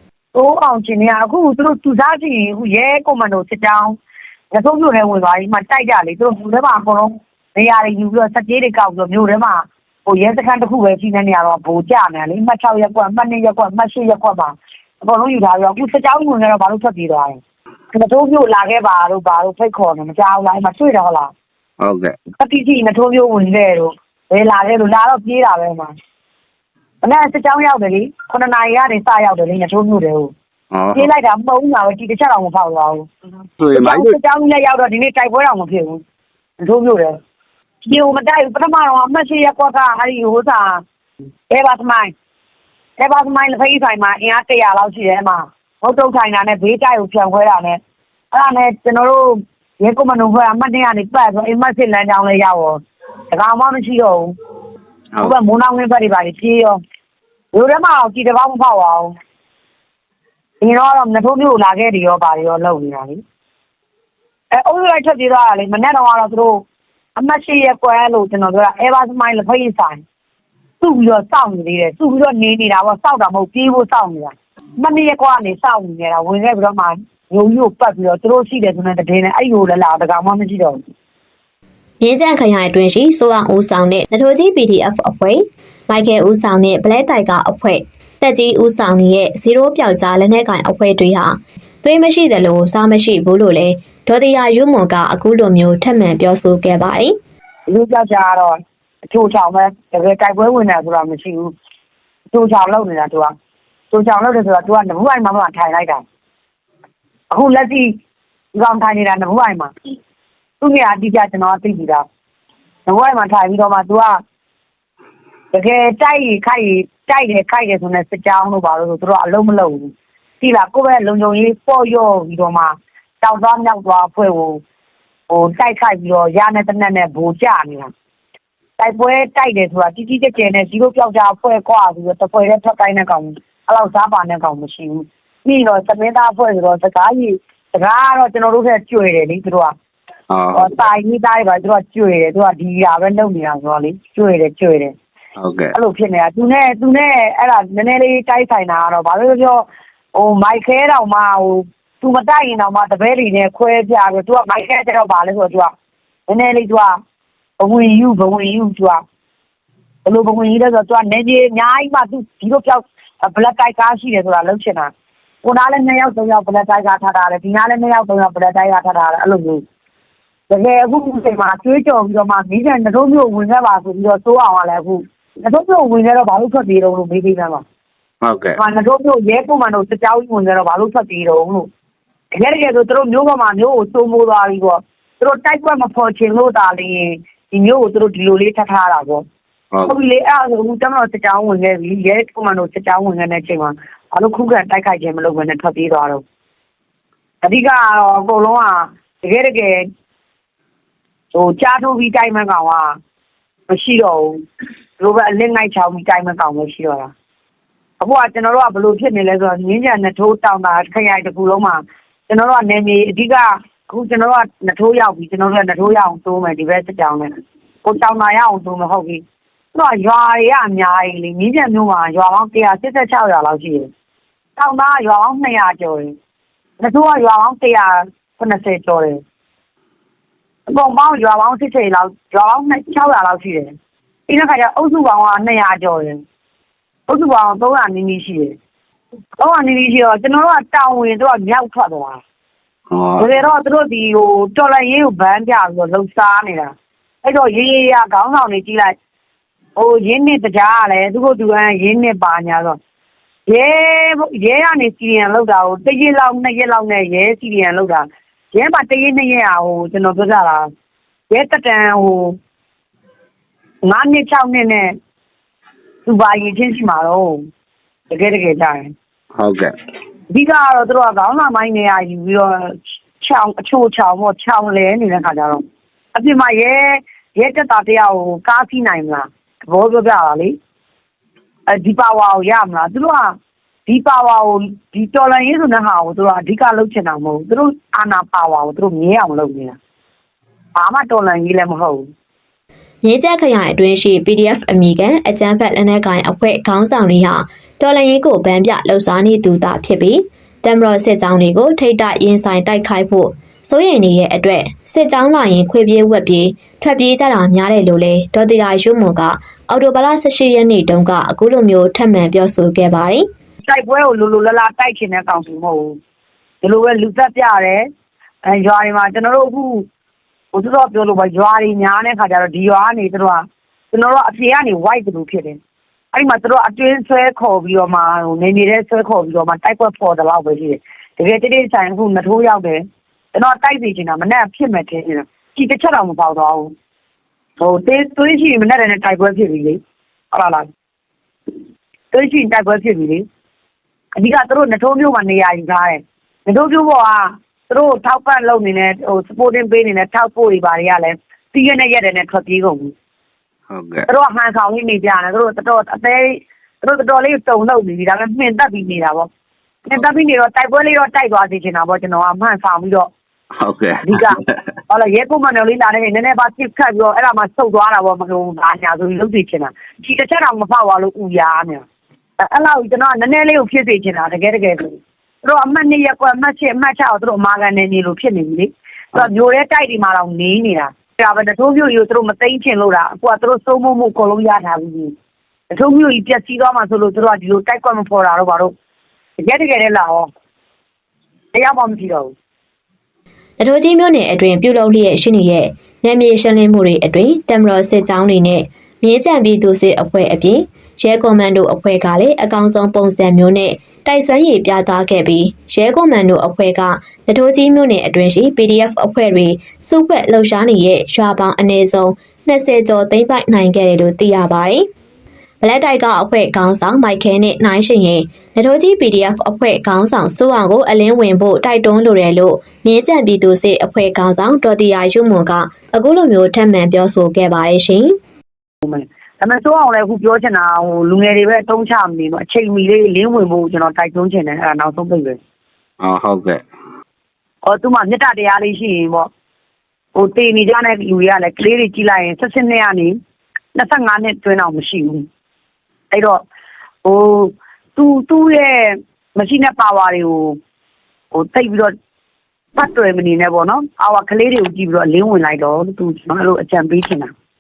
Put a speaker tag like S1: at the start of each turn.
S1: ။
S2: တိုးအောင်ကျင်နေရအခုသူတို့သူစားကြည့်ရင်အခုရဲကွန်မန်ဒိုစစ်တောင်းရဆုံးမြို့ထဲဝင်သွားပြီးမှတိုက်ကြလေသူတို့မြို့ထဲမှာအကုန်လုံး နေရာတွေယူပြီးတော့စက်ကြီးတွေကောက်ပြီးတော့မြို့ထဲမှာဟိုရဲစခန်းတစ်ခုပဲရှိနေနေရတော့ဗိုလ်ကြနေလေမှတ်6ရက်ကွက်မှတ်2ရက်ကွက်မှတ်8ရက်ကွက်မှာအကုန်လုံးယူထားပြီးတော့အခုစစ်တောင်းဝင်နေတော့ဘာလို့ထွက်ပြေးသွားလဲငထိုးမြို့လာခဲ့ပါတော့ဘာလို့ဖိတ်ခေါ်နေမကြောက်လားအဲ့မှာတွေ့တော့လား
S3: ဟုတ်ကဲ့
S2: အတိအကျငထိုးမြို့ဝင်ခဲ့တော့ဘယ်လာခဲ့လို့လာတော့ပြေးတာပဲမှာအဲ့ဒါစစ်တောင်းရောက်တယ်လေ9နာရီကနေစရောက်တယ်လေငထိုးမြို့တွေကို
S3: ဟော
S2: ပြေးလိုက်တာမဟုတ်ဘူးလားဒီတစ်ချက်တော့မဖောက်သွားဘူး
S3: ဆိုရင်မိုင်းတို့
S2: စစ်တောင်းနဲ့ရောက်တော့ဒီနေ့တိုက်ပွဲတော့မဖြစ်ဘူးတို့မျိုးတယ် ဒီဟိုမတိုက်ဘူးပထမတော့အမှတ်ရှိရက်ကွက်ကအဲ့ဒီဟိုစာအဲဘာသမိုင်းအဲဘာသမိုင်းလက်ဖေးဆိုင်မှာအင်အား100လောက်ရှိတယ်အမဟုတ်တုတ်ထိုင်တာနဲ့ဘေးတိုက်ကိုပြန်ခွဲတာနဲ့အဲ့ဒါနဲ့ကျွန်တော်တို့ရဲကွန်မန်ဒိုဖွဲ့အမှတ်100ကနေပတ်ဆိုအိမ်မက်စစ်လမ်းကြောင်းလေးရောက်ရောတကောင်မှမရှိတော့ဘူး
S3: ဟု
S2: ဟို
S3: တ်
S2: ဘက်မိုးနောင်ဝင်းဘက်တွေပါပြေးရောလူထဲမှာကြည်တပေါင်းမဖောက်ပါဘူးဒီတော့တော့မထိုးမျိုးလာခဲ့တယ်ရောပါရောလုံနေတာလေအဲအုပ်လိုက်ထွက်ပြေးသွားတာလေမနေ့တော့ကတော့သူတို့ အမတ်ရှိရက်ကွဲလို့ကျွန်တော်ပြောတာအဲဘာစမိုင်းလက်ဖိတ်ဆိုင်သူ့ပြီးတော့စောင့်နေသေးတယ်သူ့ပြီးတော့နေနေတာပေါ့စောင့်တာမဟုတ်ပြေးဖို့စောင့်နေတာမနေ့ရက်ကွာကနေစောင့်နေနေတာဝင်ခဲ့ပြီးတော့မှညိုညိုပတ်ပြီးတော့သူတို့ရှိတယ်ဆိုတဲ့တည်င်းနဲ့အဲ့လိုလည်းလာတကောင်မှမရှိတော့ဘူး
S1: မြင်းကြံခရိုင်အတွင်းရှိစိုးအောင်ဦးဆောင်တဲ့နထိုးကြီး PDF အဖွဲ့မိုက်ကယ်ဦးဆောင်တဲ့ Black Tiger အဖွဲ့တက်ကြီးဦးဆောင်နေတဲ့ဇီရိုပျောက်ကြားလက်နက်ကင်အဖွဲ့တွေဟာသွေးမရှိတယ်လို့စားမရှိဘူးလို့လည်း ဒေါ်တီယာယူမွန်ကအခုလိုမျိုးထပ်မံပြောဆိုခဲ့ပါတယ်
S2: လူကြောက်ကြတော့အချိုးချောင်ပဲတကယ်တိုက်ပွဲဝင်တယ်ဆိုတာမရှိဘူးအချိုးချောင်လုပ်နေတာသူကချိုးချောင်လုပ်တယ်ဆိုတာသူကနဘူးအိုင်မှာမှထိုင်လိုက်တာအခုလက်ရှိဒီကောင်ထိုင်နေတာနဘူးအိုင်မှာသူ့နေရာအတိအကျကျွန်တော်သိပြီလားနဘူးအိုင်မှာထိုင်ပြီးတော့မှသူကတကယ်တိုက်ရခိုက်ရတိုက်တယ်ခိုက်တယ်ဆိုတဲ့စကြောင်းလို့ပါလို့ဆိုသူတို့အလုံးမလုံးဘူးဒီလားကိုယ့်ရဲ့လုံခြုံရေးပေါ့ရော့ပြီးတော့မှ တောက်သွားမြောက်သွားဖွဲ့ကိုဟိုတိုက်ခိုက်ပြီးတော့ရနဲ့တနက်နဲ့ဘူကြနေတာတိုက်ပွဲတိုက်တယ်ဆိုတာကြီးကြီးကျယ်ကျယ်နဲ့ဇီရိုပြောက်ကြအဖွဲ့ကွာပြီးတော့တစ်ဖွဲ့တည်းထွက်တိုင်းတဲ့ကောင်အဲ့လောက်စားပါတဲ့ကောင်မရှိဘူးပြီးတော့သမင်းသားအဖွဲ့ဆိုတော့စကားကြီးစကားကတော့ကျွန်တော်တို့ကကြွေတယ်လေသူတို့က
S3: ဟော
S2: ဟောတာကြီးသားတွေပါသူတို့ကကြွေတယ်သူကဒီဟာပဲလုပ်နေတာဆိုတော့လေကြွေတယ်ကြွေတယ်
S3: ဟုတ်ကဲ့
S2: အဲ့လိုဖြစ်နေတာသူနဲ့သူနဲ့အဲ့ဒါနည်းနည်းလေးတိုက်ဆိုင်တာကတော့ဘာလို့လဲပြောဟိုမိုက်ခဲတောင်မှဟို သူမတိုက်ရင်တောင်မှ တပည့်တွေနဲ့ ခွဲပြပြီးသူက မိုက်ခဲကျတော့ ဘာလဲဆိုတော့သူကနည်းနည်းလေးသူကဘဝင်ယူဘဝင်ယူသူက ဘယ်လိုပုံဝင်ကြီးလဲဆိုတော့သူကနေကြီးအများကြီးမှသူဒီလိုပြောက်ဘလက်တိုက်ကားရှိတယ်ဆိုတာ လုံးချင်တာကိုနားလည်း2ယောက်3ယောက်ဘလက်တိုက်ကားထားတာလေဒီနားလည်း2ယောက်3ယောက်ဘလက်တိုက်ကားထားတာလေအဲ့လိုမျိုး တကယ်အခုဒီချိန်မှာကျွေးကြော်ပြီးတော့မှမိခင်နှတို့မျိုးဝင်ခဲ့ပါဆိုပြီးတော့ စိုးအောင်ကလည်း အခုနှတို့မျိုးဝင်ခဲ့တော့ ဘာလို့ထွက်ပြေးတော့လို့ မေးပြီးမှမှာ
S3: ဟုတ်ကဲ့
S2: ဟာနှတို့မျိုးရဲပုံမှန်တို့စကြောင်းကြီး ဝင်ခဲ့တော့ ဘာလို့ထွက်ပြေးတော့လို့ တကယ်တကယ်ဆိုသူတို့မျိုးပေါ်မှာမျိုးကိုစိုးမိုးသွားပြီးတော့သူတို့တိုက်ပွဲမဖော်ချင်လို့ဒါလေးဒီမျိုးကိုသူတို့ဒီလိုလေးထပ်ထားတာပေါ့
S3: ဟုတ်
S2: ဟုတ်ပြီလေအဲ့ဒါဆိုအခုတမတော်စစ်ကြောင်းဝင်ခဲ့ပြီရဲကွန်မန်ဒိုစစ်ကြောင်းဝင်ခဲ့တဲ့အချိန်မှာဘာလို့ခုခံတိုက်ခိုက်ခြင်းမလုပ်ဘဲနဲ့ထွက်ပြေးသွားတော့အဓိကကတော့အကုန်လုံးကတကယ်တကယ်ဟိုကြားထိုးပြီးတိုက်မှန်းကောင်ကမရှိတော့ဘူးသူတို့ကအလစ်ငိုက်ချောင်းပြီးတိုက်မှန်းကောင်ပဲရှိတော့တာအခုကကျွန်တော်တို့ကဘယ်လိုဖြစ်နေလဲဆိုတော့ငင်းကြံနှထိုးတောင်တာခရိုင်တစ်ခုလုံးမှာ ကျွန်တော်တို့ကနေမြေအဓိကအခုကျွန်တော်တို့ကနှထိုးရောက်ပြီကျွန်တော်တို့ကနှထိုးရောက်အောင်တိုးမယ်ဒီဘက်စစ်ကြောင်းနဲ့ကိုတောင်တာရအောင်တိုးမယ်ဟုတ်ပြီတော့ရွာတွေကအများကြီးလေမြင်းပြန်မျိုးမှာရွာပေါင်း186ရွာလောက်ရှိတယ်။တောင်သားရွာပေါင်း200ကျော်တယ်။မဆိုးကရွာပေါင်း190ကျော်တယ်။အကုန်ပေါင်းရွာပေါင်း80လောက်ရွာပေါင်း600လောက်ရှိတယ်။ဒီနောက်ခါကျအုပ်စုပေါင်းက200ကျော်တယ်။အုပ်စုပေါင်း300နီးနီးရှိတယ်။ 300နီးနီးရှိတော့ကျွန်တော်တို့ကတောင်ဝင်တော့မြောက်ထွက်သွား
S3: ဟော။
S2: ဒါပေတော့သူတို့ဒီဟိုတော်လိုက်ရေးကိုဗန်းပြပြီးတော့လှုပ်ရှားနေတာ။အဲ့တော့ရေးရေးရခေါင်းဆောင်တွေကြီးလိုက်ဟိုရင်းနှစ်တရားကလည်းသူတို့သူကရင်းနှစ်ပါညာဆိုရဲရဲကနေစီရီယံလောက်တာဟိုတစ်ရက်လောက်နှစ်ရက်လောက်နဲ့ရဲစီရီယံလောက်တာရဲမှာတစ်ရက်နှစ်ရက်อ่ะဟိုကျွန်တော်ပြောကြတာရဲတက်တန်ဟို9နှစ်6နှစ်နဲ့သူပါရင်ချင်းရှိမှာတော့ တကယ်တကယ်ကြာရင်
S3: ဟုတ်ကဲ့
S2: အဓိကကတော့သူတို့ကခေါင်းလာမိုင်းနေရယူပြီးတော့ချောင်းအချိုးချောင်းပေါ့ချောင်းလဲနေတဲ့ခါကျတော့အပြင်မှာရဲရဲတက်တာတရားကိုကားစီးနိုင်မလားဘောပြောပြတာလေအဲဒီပါဝါကိုရမလားသူတို့ကဒီပါဝါကိုဒီတော်လန်ရေးဆိုတဲ့ဟာကိုသူတို့ကအဓိကလုပ်ချင်တာမဟုတ်ဘူးသူတို့အာနာပါဝါကိုသူတို့မြဲအောင်လုပ်နေတာဘာမှတော်လန်ရေးလည်းမဟုတ်ဘူး
S1: မြင်းကျက်ခရိုင်အတွင်းရှိ PDF အမိခံအကြမ်းဖက်လက်နက်ကိုင်အဖွဲ့ခေါင်းဆောင်တွေဟာ တော်လှန်ရေးကိုဗန်းပြလှုပ်ရှားနေသူသားဖြစ်ပြီးတမ်မတော်စစ်ကြောင်းတွေကိုထိတ်တရင်ဆိုင်တိုက်ခိုက်ဖို့စိုးရိမ်နေတဲ့အတွက်စစ်ကြောင်းလာရင်ခွေပြေးဝက်ပြေးထွက်ပြေးကြတာများတယ်လို့လဲဒေါ်တီရာရုံမွန်ကအော်တိုဘလ18ရက်နေ့တုန်းကအခုလိုမျိုးထပ်မံပြောဆိုခဲ့ပါတယ်
S2: တိုက်ပွဲကိုလိုလိုလားလားတိုက်ချင်တဲ့ကောင်စီမဟုတ်ဘူးဒီလိုပဲလူသက်ပြတယ်အဲရွာတွေမှာကျွန်တော်တို့အခုဟိုသူတို့ပြောလို့ပဲရွာတွေများတဲ့ခါကျတော့ဒီရွာကနေသူတို့ကကျွန်တော်တို့အပြေကနေ white တူဖြစ်တယ် အဲ့ဒီမှာသူတို့အတွင်းဆွဲခေါ်ပြီးတော့မှဟိုနေနေတဲ့ဆွဲခေါ်ပြီးတော့မှတိုက်ပွဲပေါ်တယ်လို့ပဲရှိတယ်တကယ်တည်းတည်းဆိုင်အခုမထိုးရောက်တယ်ကျွန်တော်တိုက်စီချင်တာမနဲ့ဖြစ်မဲ့သေးတယ်ကြည်တစ်ချက်တော့မပေါတော့ဘူးဟိုတေးသွေးရှိမနဲ့လည်းတိုက်ပွဲဖြစ်ပြီလေဟုတ်လားလားသွေးရှိတိုက်ပွဲဖြစ်ပြီလေအဓိကသူတို့နထိုးမျိုးမှာနေရာယူထားတယ်။နထိုးမျိုးပေါ်ကသူတို့ထောက်ပံ့လုပ်နေတဲ့ဟို supporting ပေးနေတဲ့ထောက်ပို့တွေဘာတွေကလည်းပြီးရတဲ့ရက်တွေနဲ့ထွက်ပြေးကုန်ပြီ
S3: ဟုတ်ကဲ့။
S2: သူတို့ကဟန်ဆောင်လေးနေကြတယ်သူတို့တော်တော်အသေးသူတို့တော်တော်လေးတုံလို့နေပြီဒါပေမဲ့မှင်တက်ပြီးနေတာပေါ့။မှင်တက်ပြီးနေတော့တိုက်ပွဲလေးတော့တိုက်သွားစေချင်တာပေါ့ကျွန်တော်ကမှန်ဆောင်ပြီးတော့
S3: ဟုတ်ကဲ့
S2: အဓိကဟောလာရဲကုမန်တော်လေးလာနေနည်းနည်းပါပြစ်ခတ်ပြီးတော့အဲ့ဒါမှဆုတ်သွားတာပေါ့မလို့ဘာညာဆိုပြီးလုပ်စီချင်တာ။ဒီတစ်ချက်တော့မဖောက်သွားလို့ဥရာနေတာ။အဲ့လောက်ကျွန်တော်ကနည်းနည်းလေးကိုဖြစ်စေချင်တာတကယ်တကယ်ဆိုသူတို့အမှတ်2ရက်ကွက်အမှတ်7အမှတ်6ကိုသူတို့အမာကန်နေနေလို့ဖြစ်နေပြီလေသူကမျိုးရဲတိုက်ဒီမှာတော့နေနေတာ ဒါပဲတထိုးမျိုးကြီးကိုသူတို့မသိမ့်ချင်လို့လားအခုကသူတို့စိုးမိုးမှုအကုန်လုံးရထားပြီတထိုးမျိုးကြီးပြက်စီးသွားမှဆိုလို့သူတို့ကဒီလိုတိုက်ကွက်မဖော်တာတော့ဘာလို့တကယ်တကယ်လည်းလာဟောတရားမှမရှိတော့ဘူး။
S1: တထိုးကြီးမြို့နယ်အတွင်းပြုလုပ်လျက်ရှိနေတဲ့နယ်မြေရှင်းလင်းမှုတွေအတွင်းတမ်မတော်စစ်ကြောင်းတွေနဲ့မြင်းကြံပြည်သူစစ်အဖွဲ့အပြင်ရဲကွန်မန်ဒိုအဖွဲ့ကလည်းအကောင်ဆုံးပုံစံမျိုးနဲ့ တိုက်ဆွမ်းရည်ပြသခဲ့ပြီးရဲကွန်မန်ဒိုအဖွဲ့ကတထိုးကြီးမြို့နယ်အတွင်းရှိ PDF အဖွဲ့တွေစုခွက်လှုပ်ရှားနေတဲ့ရွာပေါင်းအနည်းဆုံး20ကျော်သိမ်းပိုက်နိုင်ခဲ့တယ်လို့သိရပါတယ်။ဘလက်တိုက်ကအဖွဲ့ခေါင်းဆောင်မိုက်ခဲနဲ့နိုင်ရှင်ရင်လက်ထိုးကြီး PDF အဖွဲ့ခေါင်းဆောင်စိုးအောင်ကိုအလင်းဝင်ဖို့တိုက်တွန်းလိုတယ်လို့မြင်းကြံပြည်သူစစ်အဖွဲ့ခေါင်းဆောင်ဒေါ်တီယာရုံမွန်ကအခုလိုမျိုးထပ်မံပြောဆိုခဲ့ပါတယ်ရှင်။
S2: ဒါပေမဲ့စိုးအောင်လည်းအခုပြောချင်တာဟိုလူငယ်တွေပဲတုံးချမနေဘူးအချိန်မီလေးလင်းဝင်ဖို့ကျွန်တော်တိုက်တွန်းချင်တယ်အဲ့ဒါနောက်ဆုံးပိတ်ပဲ
S3: အော်ဟုတ်ကဲ့။
S2: အော်သူမှမေတ္တာတရားလေးရှိရင်ပေါ့ဟိုတေနေကြတဲ့လူတွေကလည်းကလေးတွေကြီးလိုက်ရင်၁၈နှစ်ကနေ25နှစ်တွင်းတော့မရှိဘူး။အဲ့တော့ဟိုသူသူ့ရဲ့မရှိတဲ့ပါဝါတွေကိုဟိုတိတ်ပြီးတော့ပတ်တွယ်မနေနဲ့ပေါ့နော်။အာဝကလေးတွေကိုကြည့်ပြီးတော့လင်းဝင်လိုက်တော့သူကျွန်တော်အဲ့လိုအကြံပေးချင်တာ။